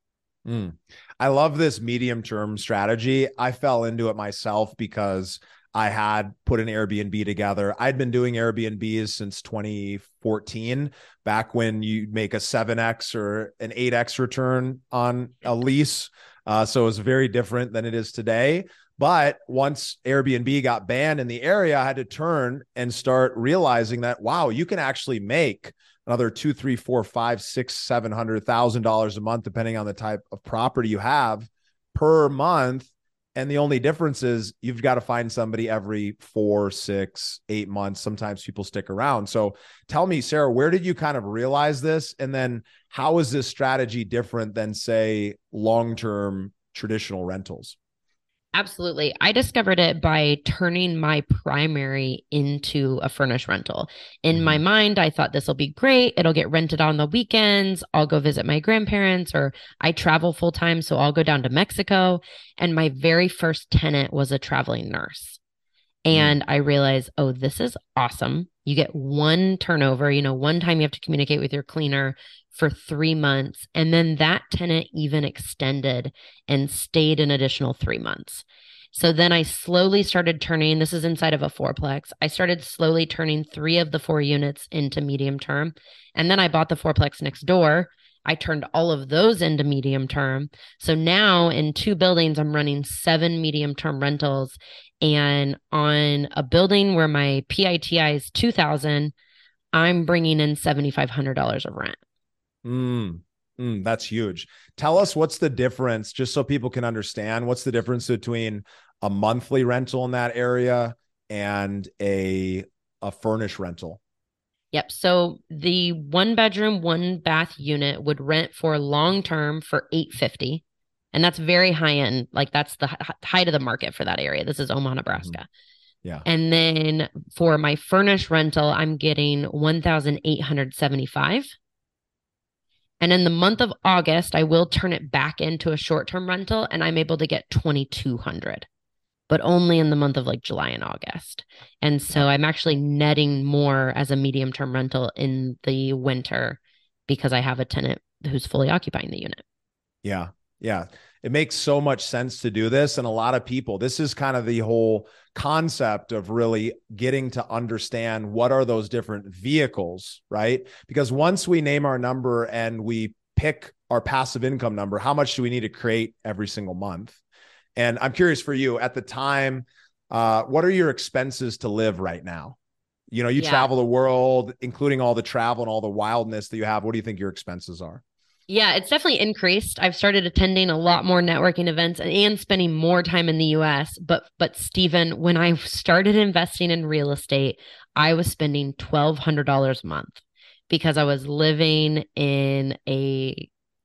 Mm. I love this medium term strategy. I fell into it myself because I had put an Airbnb together. I'd been doing Airbnbs since 2014, back when you make a 7x or an 8x return on a lease. Uh, so it was very different than it is today. But once Airbnb got banned in the area, I had to turn and start realizing that wow, you can actually make another two, three, four, five, six, seven hundred thousand dollars a month, depending on the type of property you have per month And the only difference is you've got to find somebody every four, six, eight months. Sometimes people stick around. So tell me, Sarah, where did you kind of realize this? And then how is this strategy different than, say, long term traditional rentals? Absolutely. I discovered it by turning my primary into a furnished rental. In mm-hmm. my mind, I thought this will be great. It'll get rented on the weekends. I'll go visit my grandparents, or I travel full time. So I'll go down to Mexico. And my very first tenant was a traveling nurse. Mm-hmm. And mm-hmm. I realized, oh, this is awesome. You get one turnover, you know, one time you have to communicate with your cleaner for three months. And then that tenant even extended and stayed an additional three months. So then I slowly started turning, this is inside of a fourplex. I started slowly turning three of the four units into medium term. And then I bought the fourplex next door. I turned all of those into medium term. So now in two buildings, I'm running seven medium term rentals. And on a building where my PITI is 2000, I'm bringing in $7,500 of rent. Mm, mm, that's huge. Tell us what's the difference, just so people can understand what's the difference between a monthly rental in that area and a a furnished rental. Yep. So the one bedroom, one bath unit would rent for long term for 850. And that's very high end. Like that's the height of the market for that area. This is Omaha, mm-hmm. Nebraska. Yeah. And then for my furnished rental, I'm getting 1,875. And in the month of August, I will turn it back into a short term rental and I'm able to get 2200 but only in the month of like July and August. And so I'm actually netting more as a medium term rental in the winter because I have a tenant who's fully occupying the unit. Yeah. Yeah. It makes so much sense to do this. And a lot of people, this is kind of the whole concept of really getting to understand what are those different vehicles, right? Because once we name our number and we pick our passive income number, how much do we need to create every single month? And I'm curious for you at the time, uh, what are your expenses to live right now? You know, you yeah. travel the world, including all the travel and all the wildness that you have. What do you think your expenses are? Yeah, it's definitely increased. I've started attending a lot more networking events and, and spending more time in the US. But but Steven, when I started investing in real estate, I was spending twelve hundred dollars a month because I was living in a